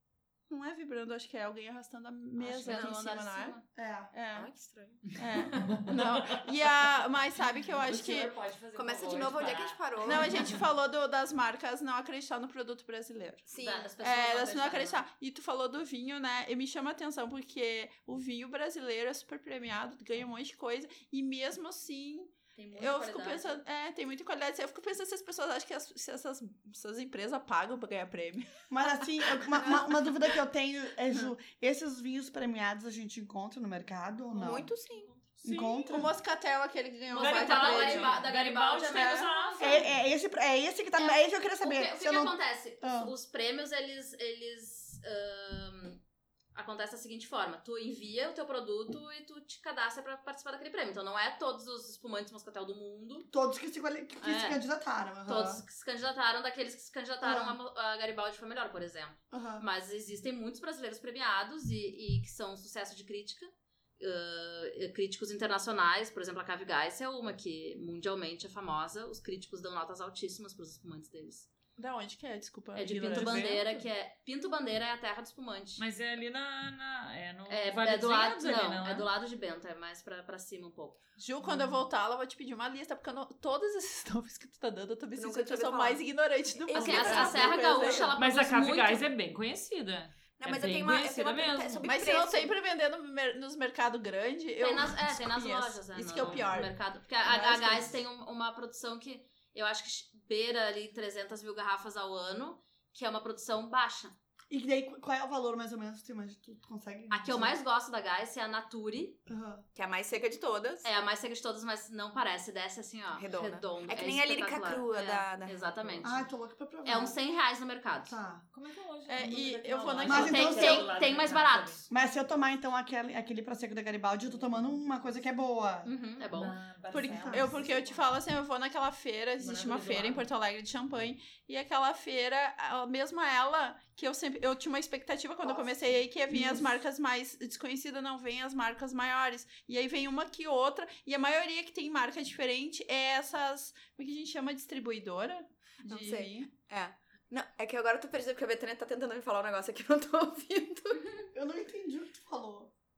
Não é vibrando, acho que é alguém arrastando a Acho mesa que era aqui em no andar assim. cima, de não é? cima. É. É, Ai, que estranho. é. Não. E a, mas sabe que eu acho que. Começa de novo, onde é que a tá? gente parou? Não, a gente falou do- das marcas não acreditar no produto brasileiro. Sim. Da- das pessoas É, elas não acreditarem, né? acreditar. E tu falou do vinho, né? E me chama a atenção, porque o vinho brasileiro é super premiado, ganha um monte de coisa. E mesmo assim, Tem muita eu fico qualidade. pensando. É, tem muita qualidade. Eu fico pensando se as pessoas acham que as- se essas, essas empresas pagam pra ganhar prêmio. Mas assim, eu- uma, uma- uma dúvida que eu tenho é, Ju, esses vinhos premiados a gente encontra no mercado ou não? Muito sim. Encontra? O Moscatel, aquele que ganhou o é Você Garibaldi, fala né? Gariba- da Garibaldi, Garibaldi tá né? tem os É, é esse, é esse que tá. É, esse que eu queria O que, saber. o que se eu que não- acontece? Os- Ah. Os, prêmios, eles. eles ahn, acontece da seguinte forma: tu envia o teu produto e tu te cadastra pra participar daquele prêmio. Então não é todos os espumantes moscatel do mundo, Todos que se, quali- que se É. candidataram. aham. todos que se candidataram, daqueles que se candidataram Ah. a mo- a, Garibaldi foi melhor, por exemplo. Aham. Mas existem muitos brasileiros premiados e, e que são um sucesso de crítica. ah, críticos internacionais, por exemplo, a Cave Geisser é uma que mundialmente é famosa. Os críticos dão notas altíssimas pros espumantes deles. Da onde que é? Desculpa. É de ignorante. Pinto Bandeira, que é. Pinto Bandeira é a terra do espumante. Mas é ali na. na- é no é, Vale é do dos lado, Vinhedos ali, não, não é é? do lado de Bento, é mais pra, pra cima um pouco. Ju, quando eu Uhum. voltar, ela vai te pedir uma lista, porque eu não- todos esses nomes que tu tá dando, eu tô me Tu sentindo nunca a tinha pessoa ouvido mais falar. é ignorante do mundo. Assim, a- a, Essa Serra né? coisa aí. Gaúcha, ela Mas a produz Cave muito... Gás é bem conhecida. Não, É mas eu bem tenho uma, eu tenho conhecida uma pergunta mesmo. sobre Mas se preço. não sempre vendendo no mer- nos mercados grandes, eu Tem nas, é, tem nas desconheço. lojas, né? Isso no- que é o pior. No mercado. Porque a, Várias a Gás coisas. tem um- uma produção que eu acho que beira ali 300 mil garrafas ao ano, que é uma produção baixa. E daí, qual é o valor mais ou menos? Tu, imagina, tu consegue. A que eu mais gosto da Gás é a Nature. Aham. Que é a mais seca de todas. É a mais seca de todas, mas não parece. Desce assim, ó. Redonda. redonda. É que nem a lírica espetacular. crua É, da- da- Exatamente. Ai, Ah, tô louca pra provar. É uns 100 reais no mercado. Tá. Como é que é hoje? É, e eu vou na- Mas tem, então, se tem, tem mais baratos. Mas se eu tomar, então, aquele, aquele prosecco da Garibaldi, eu tô tomando uma coisa que é boa. Uhum, é bom. Porque eu, porque eu te falo assim, eu vou naquela feira, existe uma Maravilha do feira em lado. Porto Alegre de champanhe, e aquela feira, a- mesmo ela, que eu sempre, eu tinha uma expectativa quando eu comecei aí, que vinha as marcas mais desconhecidas, não vem as marcas maiores, e aí vem uma que outra, e a maioria que tem marca diferente é essas, como é que a gente chama, distribuidora? Não De sei. vinho. É. Não, é que agora eu tô perdida porque a Betânia tá tentando me falar um negócio aqui que eu não tô ouvindo. Eu não entendi o que tu falou.